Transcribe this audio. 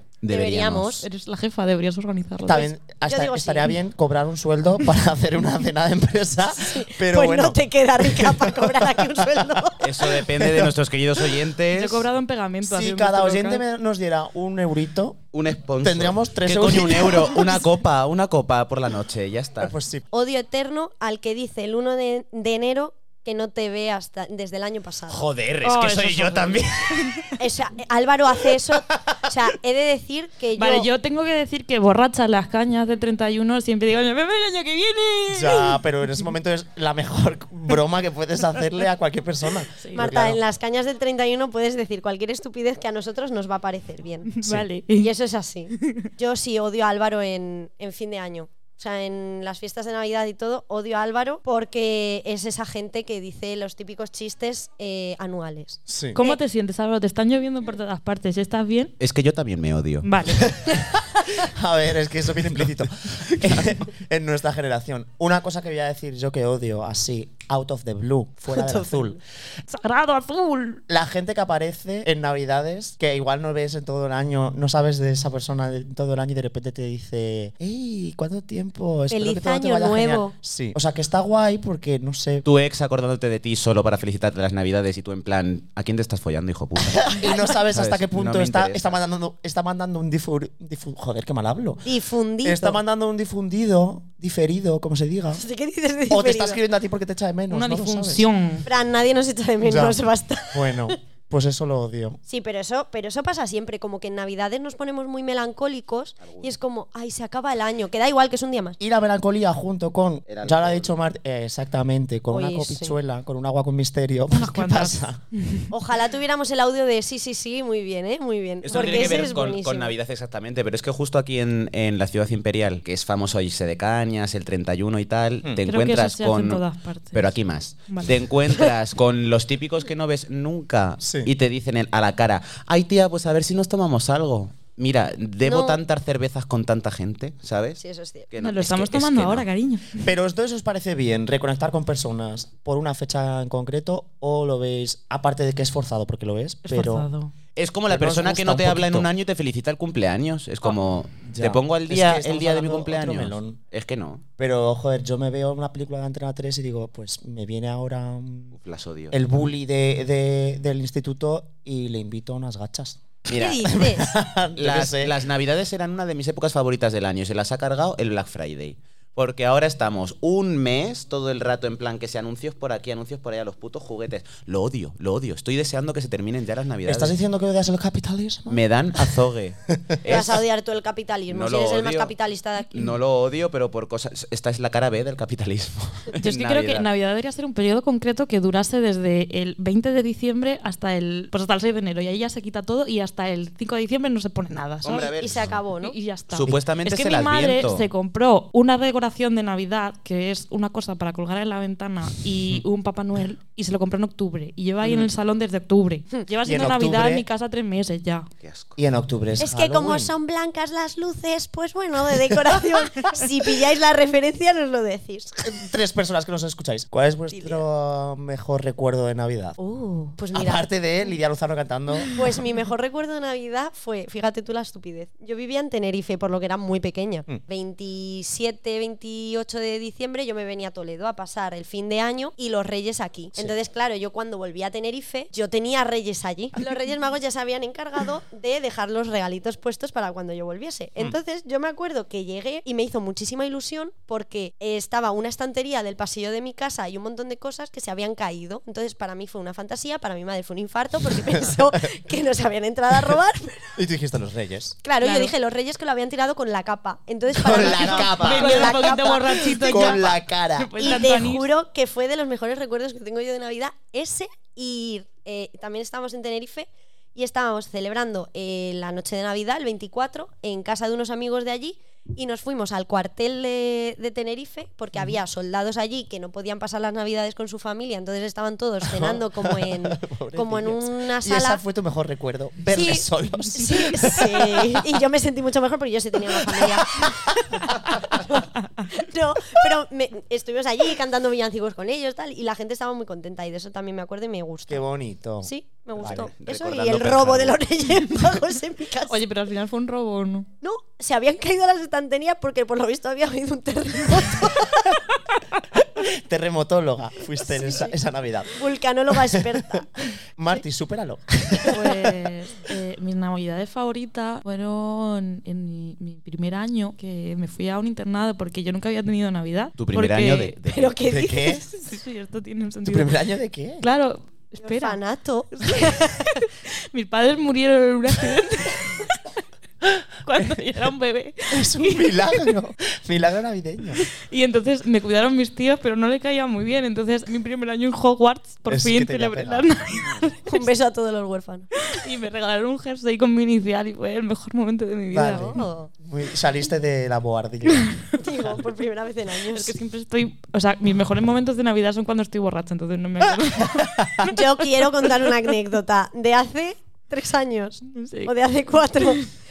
Deberíamos. Eres la jefa, deberías organizarlo. También hasta- digo sí. estaría bien cobrar un sueldo para hacer una cena de empresa, pero pues bueno. no te queda rica para cobrar aquí un sueldo. Eso depende de nuestros queridos oyentes. Yo he cobrado en pegamento. si haciendo cada este oyente local. me- nos diera un eurito, un sponsor. Tendríamos tres ¿Qué coño, un euros. euro, una copa, una copa por la noche, ya está. pues sí. Odio eterno al que dice el 1 de, de enero que no te ve hasta desde el año pasado. Joder, es Oh, que eso soy es yo horrible. también. O sea, Álvaro hace eso. O sea, he de decir que Vale, yo tengo que decir que borracha las cañas de 31 siempre digo, ¡me veo el año que viene! Ya, pero en ese momento es la mejor broma que puedes hacerle a cualquier persona. Pero Marta, claro, en las cañas del 31 puedes decir cualquier estupidez que a nosotros nos va a parecer bien. Vale. Y eso es así. Yo sí odio a Álvaro en, en fin de año. O sea, en las fiestas de Navidad y todo, odio a Álvaro porque es esa gente que dice los típicos chistes eh, anuales. sí. Eh, ¿Cómo te sientes, Álvaro? Te están lloviendo por todas partes. ¿Estás bien? Es que yo también me odio. Vale. A ver, es que eso viene implícito. en nuestra generación. Una cosa que voy a decir yo que odio, así, out of the blue, fuera del azul. Sagrado azul. La gente que aparece en Navidades, que igual no ves en todo el año, no sabes de esa persona de- en todo el año y de repente te dice, ¡Ey, cuánto tiempo! Feliz que todo te año vaya genial". nuevo. Sí. O sea, que está guay porque, no sé, Tu ex acordándote de ti solo para felicitarte las navidades y tú en plan, ¿a quién te estás follando, hijo puta? y no sabes hasta ¿Sabes? qué punto No me está, interesa. está mandando, está mandando un difundido. joder, qué mal hablo. Difundido. Está mandando un difundido, diferido, como se diga. ¿De ¿Qué dices de O te diferido? Pues está escribiendo a ti porque te echa de menos. Una no lo sabes. disfunción. Fran, nadie nos echa de menos, Ya. basta. Bueno, Pues eso lo odio. Sí, pero eso, pero eso pasa siempre, como que en Navidades nos ponemos muy melancólicos y es como, ay, se acaba el año, que da igual que es un día más. Y la melancolía junto con. El ya lo ha alcohol. dicho Mart. eh, exactamente, con una Oye, sí. copichuela, con un agua con misterio. pues, Unas ¿Qué cuantas. pasa? Ojalá tuviéramos el audio de sí, sí, sí, muy bien, ¿eh? Muy bien. Esto no Porque tiene que ese ver es con, buenísimo. con Navidad exactamente, pero es que justo aquí en, en la ciudad imperial, que es famoso irse de cañas, el 31 y tal, te Hmm. Creo que encuentras eso se hace con... en todas partes. Pero aquí más. Vale. Te encuentras con los típicos que no ves nunca Sí. y te dicen el- a la cara, ay tía, pues a ver si nos tomamos algo. Mira, debo No. tantas cervezas con tanta gente, ¿sabes? Sí, eso es cierto. Que Nos lo es que- estamos es que tomando no. ahora, cariño. Pero entonces os parece bien reconectar con personas por una fecha en concreto o lo veis, aparte de que es forzado, porque lo es, pero Esforzado. Es como la Pero nos persona que gusta no un te habla en poquito. Ah, un año y te felicita el cumpleaños. Es como, Ya. te pongo al Es que día, el estamos día de mi hablando otro cumpleaños. melón. Es que no. pero joder, yo me veo una película de Antena 3 y digo, pues me viene ahora mm, Uf, las odio. el bully de, de- del instituto y le invito a unas gachas. Mira, ¿Qué dices? Las, eh, las navidades eran una de mis épocas favoritas del año y se las ha cargado el Black Friday. Porque ahora estamos un mes todo el rato en plan que se anuncios por aquí, anuncios por allá, los putos juguetes. Lo odio, lo odio. Estoy deseando que se terminen ya las navidades. ¿Estás diciendo que odias el capitalismo? Me dan azogue. Es- Vas a odiar tú el capitalismo, No si lo eres el más odio. capitalista de aquí. no lo odio, pero por cosas... Esta es la cara B del capitalismo. Yo es que creo que Navidad debería ser un periodo concreto que durase desde el 20 de diciembre hasta el, pues hasta el 6 de enero. Y ahí ya se quita todo y hasta el 5 de diciembre no se pone nada. ¿sabes? Hombre, a ver. Y se acabó, ¿no? Y, y ya está. Supuestamente es que es el mi madre Adviento. se compró una decoración de Navidad, que es una cosa para colgar en la ventana, y un Papá Noel, y se lo compró en octubre. Y lleva ahí Mm. en el salón desde octubre. Lleva en siendo Navidad octubre- en mi casa tres meses ya. Qué asco. Y en octubre es, Es que como Halloween. son blancas las luces, pues bueno, de decoración, si pilláis la referencia nos lo decís. Eh, Tres personas que nos escucháis. ¿Cuál es vuestro mejor recuerdo de Navidad? Pues mira, Aparte de Lidia Luzano cantando. pues mi mejor recuerdo de Navidad fue, fíjate tú la estupidez. Yo vivía en Tenerife, por lo que era muy pequeña. Mm. 27, 28 de diciembre yo me venía a Toledo a pasar el fin de año y los Reyes aquí. Entonces, claro, yo cuando volví a Tenerife, yo tenía Reyes allí. Los Reyes Magos ya se habían encargado de dejar los regalitos puestos para cuando yo volviese. Mm. Entonces, yo me acuerdo que llegué y me hizo muchísima ilusión porque eh, estaba una estantería del pasillo de mi casa y un montón de cosas que se habían caído. Entonces, para mí fue una fantasía, para mi madre fue un infarto porque pensó que nos habían entrado a robar. pero- Y tú dijiste los reyes. Claro, yo Claro. dije los reyes que lo habían tirado con la capa. Entonces, para Con mí- la capa. Con Venía la un poquito capa. borrachito ya. Con la cara. Pues Y tanto te anís. juro que fue de los mejores recuerdos que tengo yo de Navidad ese y eh, también estábamos en Tenerife y estábamos celebrando eh, la noche de Navidad, el 24, en casa de unos amigos de allí y nos fuimos al cuartel de, de Tenerife porque había soldados allí que no podían pasar las Navidades con su familia, entonces estaban todos cenando como en, como en Pobrecillos. una Y esa sala. fue tu mejor recuerdo, verles solos. Sí, sí. Y yo me sentí mucho mejor porque yo sí tenía una familia. No, pero me- estuvimos allí cantando villancicos con ellos tal, y la gente estaba muy contenta y de eso también me acuerdo y me Qué gustó. bonito. Sí, me gustó. Vale, eso y recordando el Pearl robo de los Harbor. Reyes Magos en mi casa. Oye, pero al final fue un robo, ¿o ¿no? No, se habían caído las estanterías porque por lo visto había habido un terremoto. Terremotóloga fuiste en esa, esa Navidad. Vulcanóloga experta. Marty, supéralo. Pues eh, mis navidades favoritas fueron en mi, mi primer año que me fui a un internado porque yo nunca había tenido Navidad. Tu primer porque- año de... de- Pero qué ¿De dices. qué? Sí, sí, esto tiene un ¿Tu sentido. primer año de qué? Claro, Espera. espera. Mis padres murieron en un accidente cuando yo era un bebé. Es un milagro. milagro navideño. Y entonces me cuidaron mis tíos, pero no le caía muy bien. Entonces mi primer año en Hogwarts, por Es que fin tenía celebré pena. las Navidades. Un beso a todos los huérfanos. Y me regalaron un jersey con mi inicial y fue el mejor momento de mi vida. Vale. Oh. Muy- saliste de la boardilla. Digo, por primera vez en años. Es que siempre estoy. O sea, mis mejores momentos de Navidad son cuando estoy borracha, entonces no me acuerdo. Yo quiero contar una anécdota de hace tres años No sé. o de hace cuatro.